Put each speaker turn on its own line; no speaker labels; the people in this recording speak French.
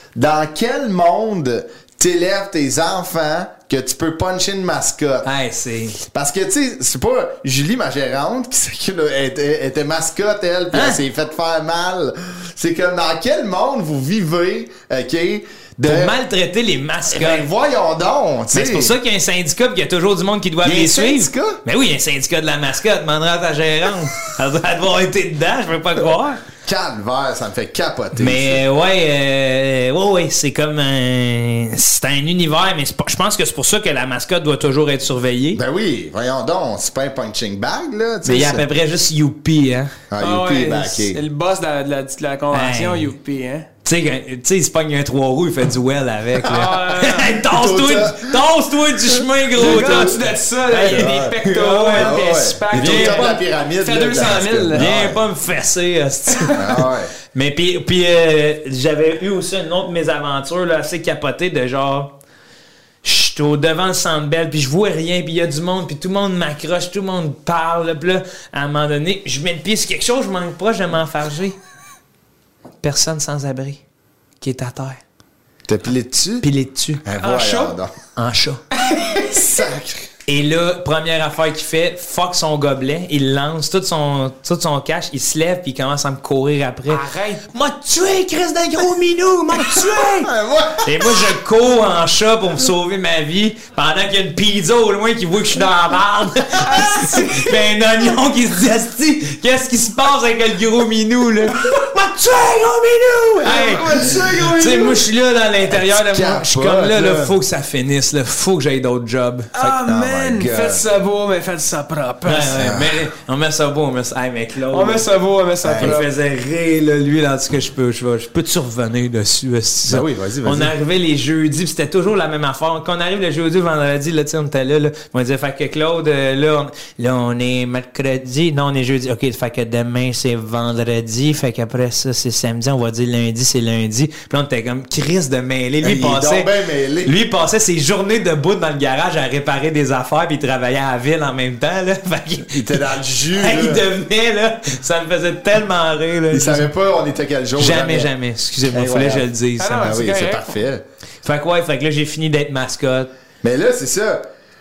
Dans quel monde t'élèves tes enfants que tu peux puncher une mascotte?
Hey, c'est.
Parce que, tu sais, c'est pas Julie, ma gérante, qui s'occupe- elle était, elle était mascotte, elle, puis
Hein?
elle s'est faite faire mal. C'est comme dans quel monde vous vivez, OK, de...
Pour maltraiter les mascottes.
Ben, voyons donc, tu
Mais
sais.
c'est pour ça qu'il y a un syndicat pis qu'il y a toujours du monde qui doit
Il y a
les
un
suivre.
syndicat?
Mais oui, il y a un syndicat de la mascotte. Mandera à ta gérante. Elle doit avoir été dedans, je peux pas croire.
Calvaire, ça me fait capoter.
Mais euh, ouais, euh, ouais, ouais, c'est comme un. C'est un univers, mais c'est pas- je pense que c'est pour ça que la mascotte doit toujours être surveillée.
Ben oui, voyons donc, c'est pas un punching bag, là, tu sais.
mais il y a à
ça-
peu près juste Youpi, hein.
Ah,
Ah
youpi,
ouais,
ben, ok.
C'est le boss de la, de la, de la convention,
Hey.
Youpi, hein.
Tu sais, quand- tu sais, il se pogne un trois roues, il fait du well avec. là.
Ah ouais.
Hey, Tasse-toi tasse-toi du chemin, gros.
Le gars, tu de ça, là, il y a des pectoraux,
Ouais,
un
ouais.
six-pack.
Il est au
Viens
top de la
pas-
pyramide,
Fait
là,
200 000,
de la-
là.
Viens
Ouais.
pas me fesser, hostie.
Ah ouais.
Mais puis, puis euh, j'avais eu aussi une autre mésaventure là, assez capotée de genre. Je suis au devant le centre belle, puis je vois rien, puis il y a du monde, puis tout le monde m'accroche, tout le monde parle, là, puis là, à un moment donné, je mets le pied sur quelque chose, je manque pas, je vais m'enfarger. Personne sans abri qui est à terre,
T'as pilé dessus?
pilé dessus,
Ben, voyons
chat?
donc.
en chat.
Sacré.
Et là, première affaire qu'il fait, fuck son gobelet, il lance tout son, tout son cash, il se lève, puis il commence à me courir après.
Arrête.
M'a tué, Chris d'un gros minou, m'a tué!
Ben, ouais.
Et moi, je cours en chat pour me sauver ma vie pendant qu'il y a une pizza au loin qui voit que je suis dans la merde. Pis un oignon qui se dit, Asti, qu'est-ce qui se passe avec le gros minou, là? M'a tué, gros minou! Hey! Tu sais, moi, je suis là dans l'intérieur de moi. Je suis comme là, là, faut que ça finisse, là. Faut que j'aille d'autres jobs.
Ah,
Oh my
man,
God.
faites ça beau, mais faites ça propre.
Ouais, ouais, mais on met ça beau, on met ça. Hey, mais Claude.
On met ça beau, on met ça
Il me
propre.
faisait rire, là, lui, là, en tout cas, je peux, je, vais- je peux te revenir dessus. esti.
Ben oui, vas-y, vas-y.
On arrivait les jeudis, puis c'était toujours la même affaire. Quand on arrive le jeudi, le vendredi, là, tu sais, on était là, là. On disait, fait que Claude, euh, là, on, là, on est mercredi. Non, on est jeudi. OK, fait que demain, c'est vendredi. Fait qu'après ça, ça c'est samedi, on va dire lundi, c'est lundi. Puis là, on était comme Chris de mêlé. Lui,
Il est donc
passait,
bien mêlé.
lui il passait ses journées debout dans le garage à réparer des affaires, puis il travaillait à la ville en même temps. Là. Fait qu'il-
Il était dans le jus.
Hey, il
là.
devenait, là, ça me faisait tellement rire. Là,
Il savait pas on était quel jour.
jamais, jamais. Excusez-moi,
Hey,
fallait que je
voilà.
le dise. ça.
Ah
Ah
C'est
oui, c'est
correct.
parfait.
Fait que ouais, fait que là, j'ai fini d'être mascotte.
Mais là, c'est ça.